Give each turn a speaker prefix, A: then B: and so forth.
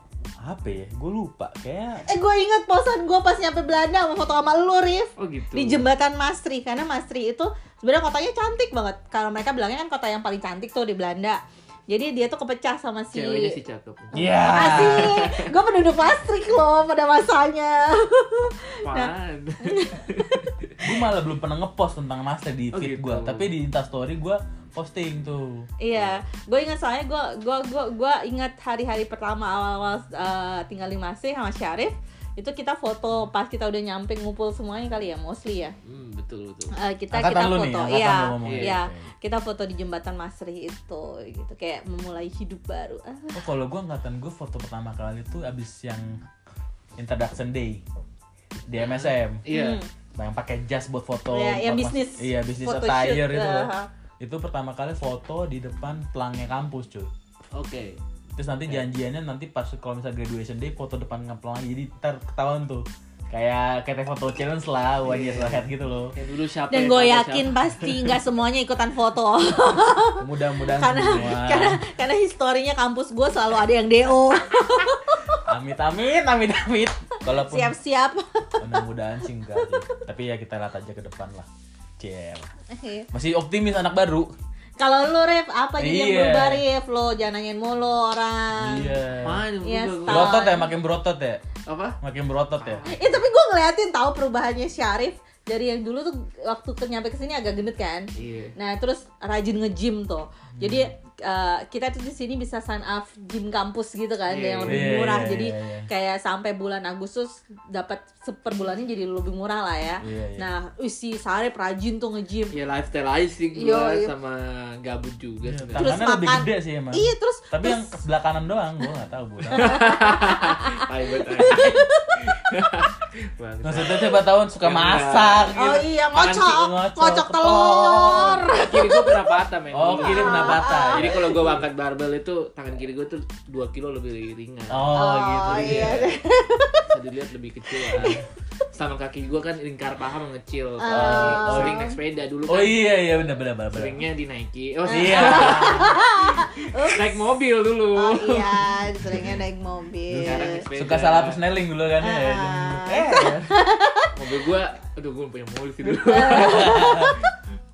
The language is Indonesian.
A: Apa ya? Gue lupa. Kayak
B: Eh gue inget posan gue pas nyampe Belanda sama foto sama lu Rif
C: Oh gitu.
B: Di jembatan Mastri Karena Mastri itu sebenarnya kotanya cantik banget Kalau mereka bilangnya kan kota yang paling cantik tuh di Belanda Jadi dia tuh kepecah sama si
C: Ceweknya sih cakep.
A: Iya.
B: Makasih Gue penduduk Maastricht loh pada masanya
C: Apaan?
A: gue malah belum pernah ngepost tentang master di
C: Oh,
A: feed
C: gitu.
A: gue. Tapi di Instastory gue posting tuh.
B: Iya, gue ingat soalnya gue gua gua gua ingat hari-hari pertama awal-awal eh, tinggal di Masih sama Syarif itu kita foto pas kita udah nyampe ngumpul semuanya kali ya mostly ya
C: Hmm, betul betul.
B: Eh, kita
A: Angkatan
B: kita
A: lu
B: foto
A: nih,
B: iya iya
A: Oke.
B: Kita foto di jembatan Masri itu gitu kayak memulai hidup baru ah,
A: Oh kalau gue angkatan gue foto pertama kali itu abis yang introduction day di MSM.
C: Iya.
B: Hmm.
A: yang pakai jas buat foto
B: Iya, yang
A: buat
B: bisnis
A: iya bisnis attire itu loh.
B: uh-huh.
A: itu pertama kali foto di depan pelangnya kampus cuy
C: Oke.
A: terus nanti janjiannya nanti pas kalau misalnya graduation day foto depan pelang jadi ntar ketahuan tuh kayak kayak foto challenge lah one year ahead gitu loh.
C: Yang dulu siapa
B: dan
C: yang
B: gue yakin pasti nggak semuanya ikutan foto.
A: Mudah-mudahan
B: karena
A: semua.
B: karena karena historinya kampus gue selalu ada yang do
A: amit amit amit amit. Kalaupun
B: siap-siap.
A: mudah-mudahan sih enggak sih. Tapi ya kita lihat aja ke depan lah. Ciel. masih optimis anak baru
B: kalau lu Ref apa jadi yang
A: Iya.
B: berubah Ref lo jangan nanyain mulu orang
A: iya
C: Main
B: Iya,
A: berotot ya makin berotot ya
C: Apa?
A: makin berotot ya
B: Eh tapi gue ngeliatin tahu perubahannya Syarif dari yang dulu tuh waktu ke nyampe ke sini agak gendut kan.
C: Iya.
B: Nah terus rajin nge-gym tuh. Jadi eh, kita tuh di sini bisa sign up gym kampus gitu kan,
C: Iya,
B: yang lebih
A: iya,
B: murah.
A: iya,
B: Jadi
A: iya, iya.
B: kayak sampai bulan Agustus dapat seper bulannya jadi lebih murah lah ya.
A: Iya, iya.
B: Nah, si Sarip rajin tuh nge-gym.
C: Ya lifestyle aja sih gua
B: iya.
C: sama gabut juga
A: Iya,
C: sebenarnya.
B: Terus
A: tangannya lebih
B: makan.
A: gede sih emang
B: Iya terus
A: tapi yang ke sebelah kanan doang gua nggak tahu bu Maksudnya coba tahun suka
C: Ya,
A: masak.
B: Oh
A: gitu.
B: iya
C: Tangan
B: ngocok,
A: kiri ngocok,
B: ngocok
A: telur.
C: kiri gua pernah patah men
A: oh kiri pernah patah
C: Jadi kalau gua angkat barbel itu tangan kiri gua tuh 2 kilo lebih ringan.
A: oh, gitu
B: iya.
C: Bisa dilihat lebih kecil lah. Sama kaki gua kan lingkar paha mengecil.
B: Oh.
C: Sering naik sepeda dulu
A: oh
C: kan.
A: iya iya benar benar benar.
C: Seringnya dinaiki. Oh,
A: iya
C: naik mobil dulu.
B: Oh iya, seringnya naik mobil.
A: Suka salah persneling dulu kan ya
B: Ah.
A: Eh.
C: Mobil gua aduh gua punya mobil sih dulu.